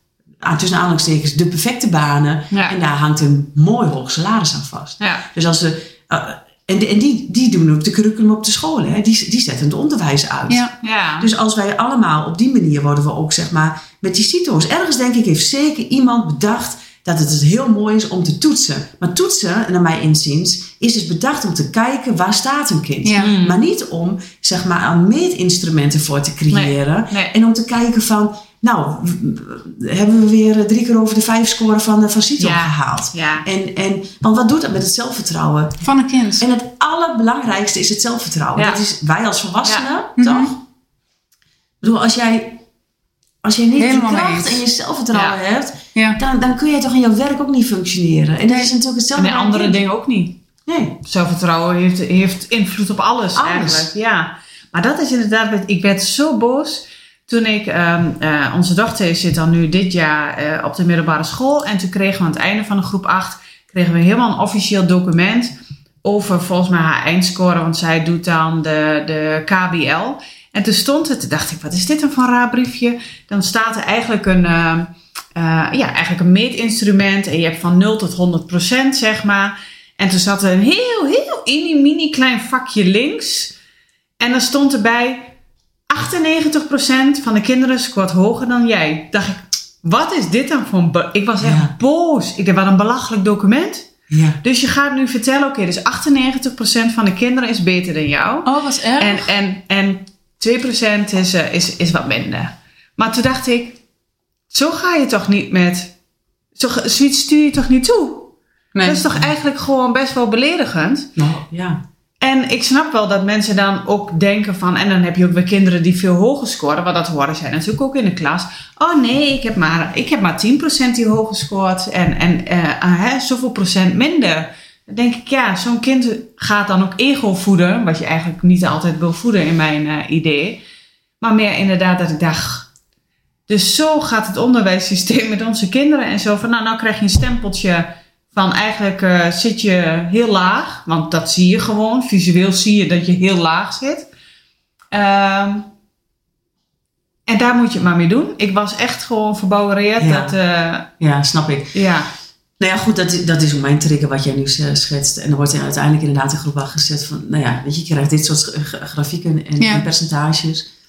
ja, tussen aanhalingstekens de perfecte banen. Ja. En daar hangt een mooi hoog salaris aan vast. Ja. Dus als ze... eh, en en die, die doen ook de curriculum op de scholen. Hè? Die, die zetten het onderwijs uit. Ja. Ja. Dus als wij allemaal op die manier worden we ook, zeg maar, met die CITO's. Ergens denk ik heeft zeker iemand bedacht dat het dus heel mooi is om te toetsen. Maar toetsen, naar mijn inziens, is dus bedacht om te kijken waar staat een kind. Ja. Mm. Maar niet om, zeg maar, aan meetinstrumenten voor te creëren. Nee. En om te kijken van, nou, hebben we weer drie keer over de vijf scoren van, eh, van CITO Ja. gehaald. Ja. En, en, want wat doet dat met het zelfvertrouwen? Van een kind. En het allerbelangrijkste is het zelfvertrouwen. Ja. Dat is wij als volwassenen, Mhm. toch? Ik bedoel, als jij, als jij niet Helemaal de kracht eens. en je zelfvertrouwen hebt, Ja. dan, dan kun je toch in jouw werk ook niet functioneren. En dat is natuurlijk En hetzelfde. bij andere dingen ook niet. Nee. Zelfvertrouwen heeft, heeft invloed op alles, Alles. eigenlijk. Ja. Maar dat is inderdaad, ik werd zo boos toen ik, ehm, eh, onze dochter zit dan nu dit jaar eh, op de middelbare school. En toen kregen we aan het einde van de groep 8, kregen we helemaal een officieel document over volgens mij haar eindscore. Want zij doet dan de, de KBL. En toen stond het, toen dacht ik, wat is dit dan voor een raar briefje? Dan staat er eigenlijk een, uh, ja, eigenlijk een meetinstrument. En je hebt van 0 tot 100 procent, zeg maar. En toen zat er een heel, heel mini, mini klein vakje links. En dan stond erbij 98% van de kinderen scoort hoger dan jij. Dacht ik, wat is dit dan voor een... Ik was echt Ja. boos. Ik dacht, wat een belachelijk document. Ja. Dus je gaat nu vertellen, oké, dus 98% van de kinderen is beter dan jou. Oh, wat erg. En, en, en 2% is, eh, is, is wat minder. Maar toen dacht ik, zo ga je toch niet met... Zo, zoiets stuur je toch niet toe? nee. Dat is toch eigenlijk gewoon best wel beledigend? Nou, ja. En ik snap wel dat mensen dan ook denken van... En dan heb je ook weer kinderen die veel hoger scoren. Want dat horen zij natuurlijk ook in de klas. Oh nee, ik heb maar, ik heb maar 10% die hoger scoort. En, en ah, hè, zoveel procent minder. Dan denk ik, ja, zo'n kind gaat dan ook ego voeden. Wat je eigenlijk niet altijd wil voeden in mijn eh, idee. Maar meer inderdaad dat ik dacht... Dus zo gaat het onderwijssysteem met onze kinderen. En zo van, nou, nou krijg je een stempeltje van eigenlijk eh, zit je heel laag. Want dat zie je gewoon. Visueel zie je dat je heel laag zit. Ehm, en daar moet je het maar mee doen. Ik was echt gewoon verbouwereerd. Ja. Dat, eh, ja, snap ik. ja. Nou ja, goed, dat, is- dat is ook mijn trigger wat jij nu eh, schetst. En dan wordt er uiteindelijk inderdaad in groep 8 gezet van, nou ja, weet je, je krijgt dit soort gra- grafieken en, Ja. en percentages.